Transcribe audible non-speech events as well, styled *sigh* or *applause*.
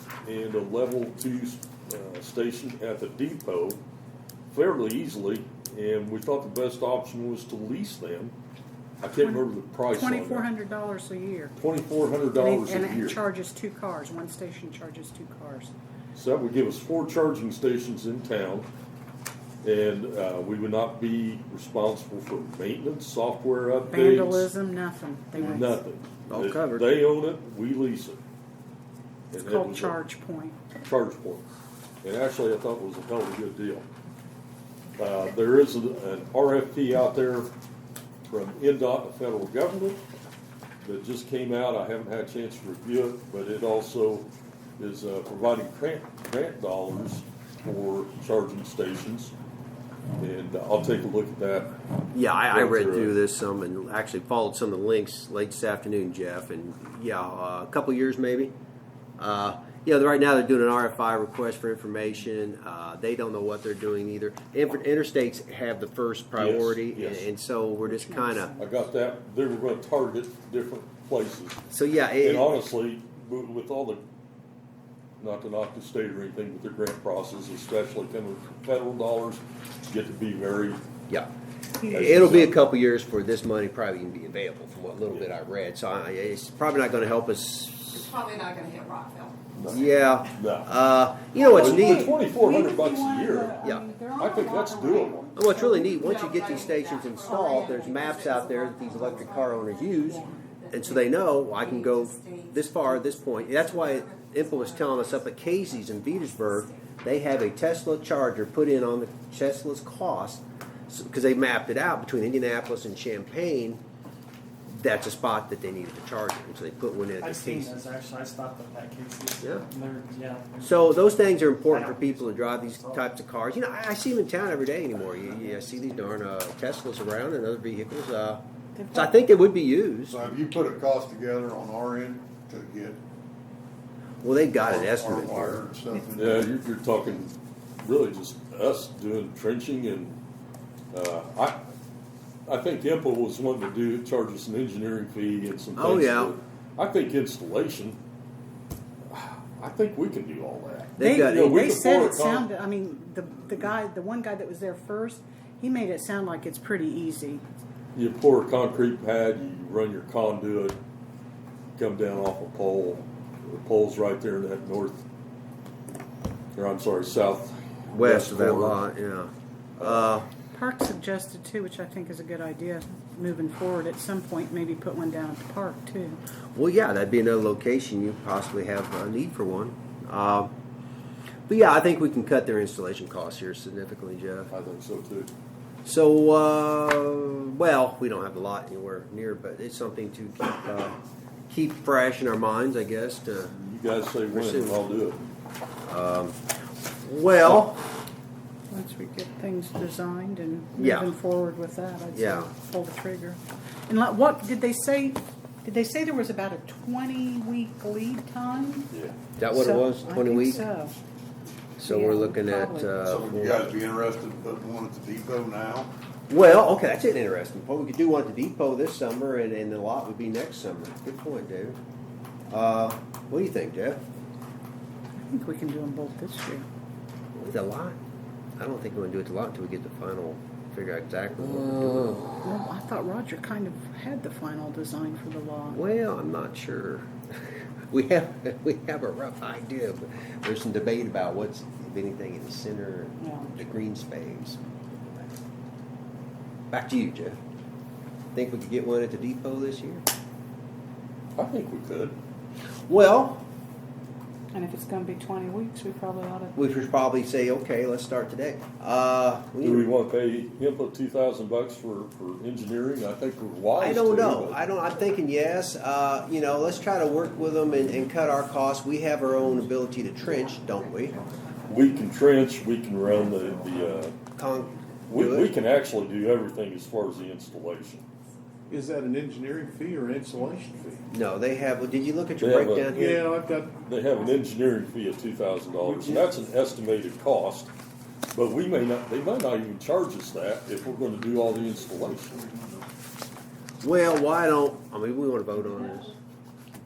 and a level two uh, station at the depot fairly easily, and we thought the best option was to lease them. I can't remember the price on Twenty-four it. hundred dollars a year. Twenty-four hundred And it- dollars a And it year. charges two cars, one station charges two cars. So that would give us four charging stations in town, and uh, we would not be responsible for maintenance, software updates. Vandalism, nothing. They were- Nothing. All covered. They own it, we lease it. It's And that called was a- Charge Point. charge for. it. And actually, I thought it was a hell of a good deal. Uh, there is an, an RFP out there from NDOT, the federal government, that just came out. I haven't had a chance to review it, but it also is, uh, providing grant, grant dollars for charging stations. And I'll take a look at that. Yeah, I, I Go read through it. through this some and actually followed some of the links late this afternoon, Jeff. And yeah, uh, a couple years maybe. Uh, yeah, right now they're doing an RFI request for information. Uh, they don't know what they're doing either. Inter- interstates have the first priority, yes. And, and so we're just Makes kind of sense. I got that. They were gonna target different places. so yeah. It, And honestly, with with all the, not to knock the state or anything, but the grant process, especially coming from federal dollars, get to be very, Yeah. That's It'll be a exactly- couple years for this money probably can be available from what little bit I read. So I, it's probably not going to help us. It's probably not gonna hit Rockville. Yeah. No. Uh, you know what's Well, it's neat? Twenty-four hundred Even if you bucks a wanted year, to, I Yeah. mean, they're I on think a that's lot of land. doable. And what's really neat, once you get these stations installed, there's maps out there that these electric car owners use, and so they know well, I can go this far, this point. That's why Impel was telling us up at Casey's in Petersburg, they have a Tesla charger put in on the Tesla's cost because they mapped it out between Indianapolis and Champaign. That's a spot that they needed to charge, it, and so they put one in at I've the seen Casey's. those actually. I stopped at that Casey's. Yeah. And they're- yeah. So those things are important for people to drive these types of cars. You know, I, I see them in town every day anymore. You, you I see these darn uh, Teslas around and other vehicles. Uh, so I think they would be used. So have you put a cost together on our end to get? Well, they've got an our- estimate Our wire here. and stuff. in yeah, there? you're, you're talking really just us doing trenching and, uh, I, I think Impel was wanting to do, charge us an engineering fee and some things. Oh, yeah. but I think installation, I think we can do all that. They've They, got- Yeah, we they could said pour a it con- sounded, I mean, the, the guy, the one guy that was there first, he made it sound like it's pretty easy. You pour a concrete pad, you run your conduit, come down off a pole. The pole's right there in that north, or I'm sorry, south. West of that corner. lot, yeah. Uh, Park suggested too, which I think is a good idea, moving forward, at some point, maybe put one down at the park too. well, yeah, that'd be another location you possibly have a need for one. Uh, but yeah, I think we can cut their installation costs here significantly, Jeff. I think so too. So, uh, well, we don't have a lot anywhere near, but it's something to keep, uh, keep fresh in our minds, I guess. To You guys say when, Pursue. and I'll do it. well, Once we get things designed and Yeah. moving forward with that, I'd say Yeah. pull the trigger. And like, what, did they say, did they say there was about a twenty-week lead time? Yeah. is that what it So- was? I Twenty think weeks. so. So we're Yeah, looking at. probably. Uh, So would you guys be interested in putting one at the depot now? well, okay, that's an interesting point. We could do one at the depot this summer, and, and the lot would be next summer. Good point, David. Uh, what do you think, Jeff? I think we can do them both this year. With a lot, I don't think we're gonna do it a lot until we get the final, figure out exactly. what we're doing. Well, I thought Roger kind of had the final design for the law. Well, I'm not sure. *laughs* We have, we have a rough idea, but there's some debate about what's, if anything, in the center, Yeah. the green space. Back to you, Jeff. Think we could get one at the depot this year? I think we could. Well, And if it's gonna be twenty weeks, we probably ought to. we should probably say, okay, let's start today. Uh, Do we want to pay Impel two thousand bucks for, for engineering? I think we're wise. I don't to, know. but- I don't. I'm thinking yes. Uh, you know, let's try to work with them and, and cut our costs. We have our own ability to trench, don't we? We can trench, we can run the, the, uh, Con- we, do it. we can actually do everything as far as the installation. Is that an engineering fee or an installation fee? No, they have. well, Did you look at your They have a- breakdown here? Yeah, I've got, They have an engineering fee of two thousand dollars, and that's an estimated cost, but we may not, they might not even charge us that if we're gonna do all the installation. Well, why don't, I mean, we wanna vote on this.